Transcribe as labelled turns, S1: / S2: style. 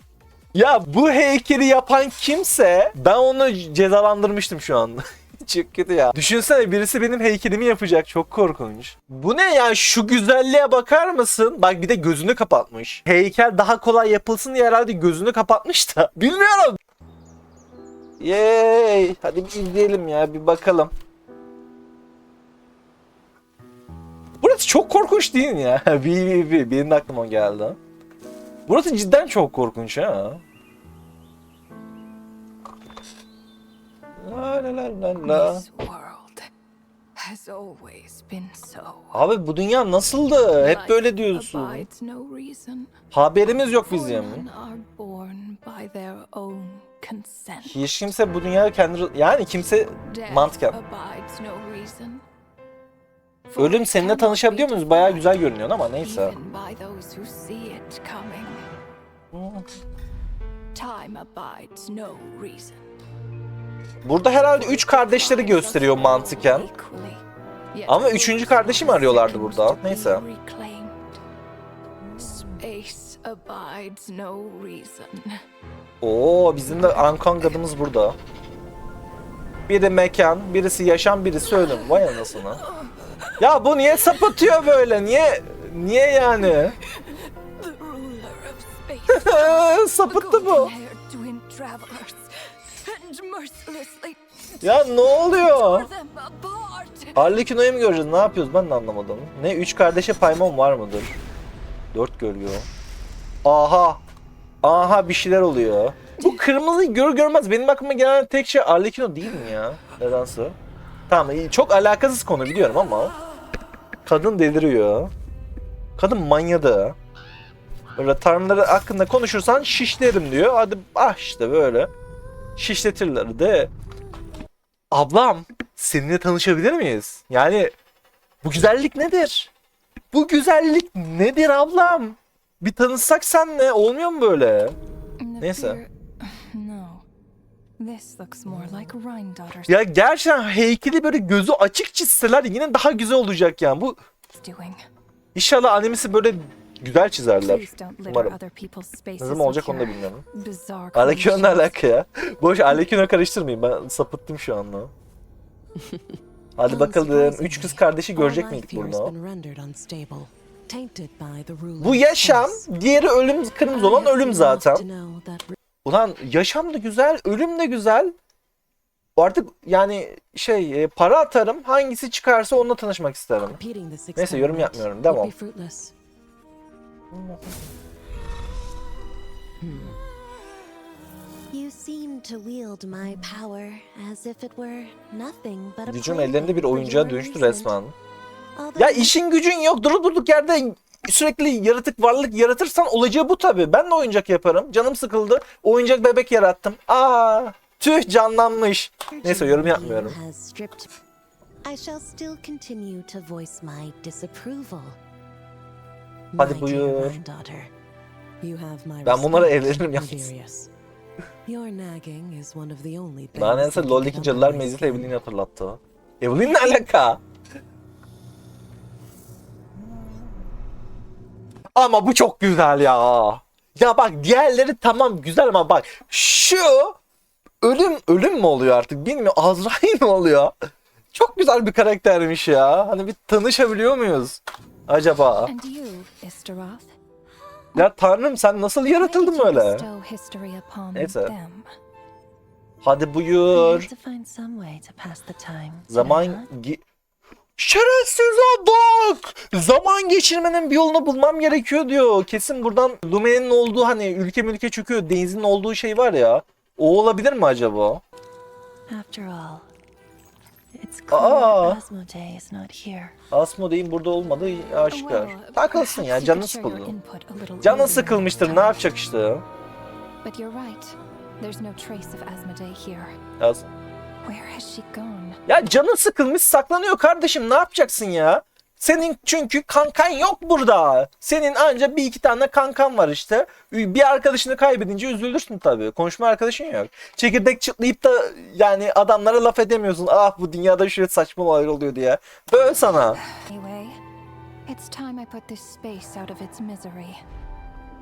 S1: ya bu heykeli yapan kimse ben onu cezalandırmıştım şu anda. Çok kötü ya. Düşünsene birisi benim heykelimi yapacak. Çok korkunç. Bu ne ya? Şu güzelliğe bakar mısın? Bak bir de gözünü kapatmış. Heykel daha kolay yapılsın diye herhalde gözünü kapatmış da. Bilmiyorum. Yay! Hadi bir izleyelim ya bir bakalım. Burası çok korkunç değil mi ya? bir, bir, bir. Benim de aklıma geldi. Burası cidden çok korkunç ha. La la la la la. Abi bu dünya nasıldı? Hep böyle diyorsun. Haberimiz yok bizim. Hiç kimse bu dünyayı kendi... Yani kimse
S2: reason. For
S1: Ölüm seninle tanışabiliyor muyuz? Bayağı güzel görünüyor ama neyse.
S2: Coming. Time abides no reason.
S1: Burada herhalde üç kardeşleri gösteriyor mantıken. Ama üçüncü kardeşi mi arıyorlardı burada? Neyse. Oo bizim de Ankang adımız burada. Biri mekan, birisi yaşam, birisi ölüm. Vay anasını. Ya bu niye sapıtıyor böyle? Niye niye yani? Sapıttı bu. Ya ne oluyor?
S2: apart.
S1: Harlequino'yu mu göreceğiz? Ne yapıyoruz? Ben de anlamadım. Ne? Üç kardeşe paymon var mıdır? Dört görüyor. Aha! Aha bir şeyler oluyor. Bu kırmızıyı gör görmez. Benim aklıma gelen tek şey Arlecchino değil mi ya? Nedense. Tamam çok alakasız konu biliyorum ama. Kadın deliriyor. Kadın manyadı. Böyle tanrıları hakkında konuşursan şişlerim diyor. Hadi ah işte böyle. Şişletirler de. Ablam seninle tanışabilir miyiz? Yani bu güzellik nedir? Bu güzellik nedir ablam? Bir tanışsak senle olmuyor mu böyle? Neyse. Ya gerçekten heykeli böyle gözü açık çizseler yine daha güzel olacak yani. Bu inşallah animesi böyle güzel çizerler. Umarım. Ne zaman olacak onu da bilmiyorum.
S2: Creations.
S1: alaka ya? Boş Arlecchino karıştırmayın ben sapıttım şu anda. Hadi bakalım. Üç kız kardeşi görecek miydik burada? Bu yaşam, diğeri ölüm, kırmızı olan ölüm zaten. Ulan yaşam da güzel, ölüm de güzel. Artık yani şey e, para atarım hangisi çıkarsa onunla tanışmak isterim.
S3: Neyse yorum yapmıyorum. Devam.
S4: You seem to wield my power as if it were nothing but a
S1: Gücüm ellerinde bir
S4: your
S1: dönüştü resmen. Ya işin gücün yok durup durduk yerde sürekli yaratık varlık yaratırsan olacağı bu tabi. Ben de oyuncak yaparım. Canım sıkıldı. Oyuncak bebek yarattım. Aa, tüh canlanmış. Neyse yorum yapmıyorum.
S4: I shall still continue to voice my disapproval.
S1: Hadi buyur. Ben bunlara evlenirim yalnız. Bana neyse LoL'deki cadılar mezit Evelyn'i hatırlattı. Evelyn ne alaka? Ama bu çok güzel ya. Ya bak diğerleri tamam güzel ama bak şu ölüm ölüm mü oluyor artık bilmiyorum. Azrail mi oluyor? Çok güzel bir karaktermiş ya. Hani bir tanışabiliyor muyuz? Acaba? Ya tanrım sen nasıl yaratıldın böyle? Neyse. Hadi buyur. Zaman
S4: not?
S1: ge- Şerefsize bak! Zaman geçirmenin bir yolunu bulmam gerekiyor diyor. Kesin buradan Lumen'in olduğu hani ülke mülke çöküyor. Deniz'in olduğu şey var ya. O olabilir mi acaba?
S4: After all,
S1: Aa.
S4: clear Asmodee is not here.
S1: Asmodee'in burada olmadığı aşikar. Takılsın ya canı sıkıldı. Canı sıkılmıştır ne yapacak işte.
S2: But you're right. There's no trace of Asmodee here. Where has she gone?
S1: ya canı sıkılmış saklanıyor kardeşim ne yapacaksın ya? Senin çünkü kankan yok burada. Senin ancak bir iki tane kankan var işte. Bir arkadaşını kaybedince üzülürsün tabii. Konuşma arkadaşın yok. Çekirdek çıtlayıp da yani adamlara laf edemiyorsun. Ah bu dünyada şöyle saçma olaylar oluyor diye. Böyle sana.
S2: Anyway, it's time I put this space out of its misery.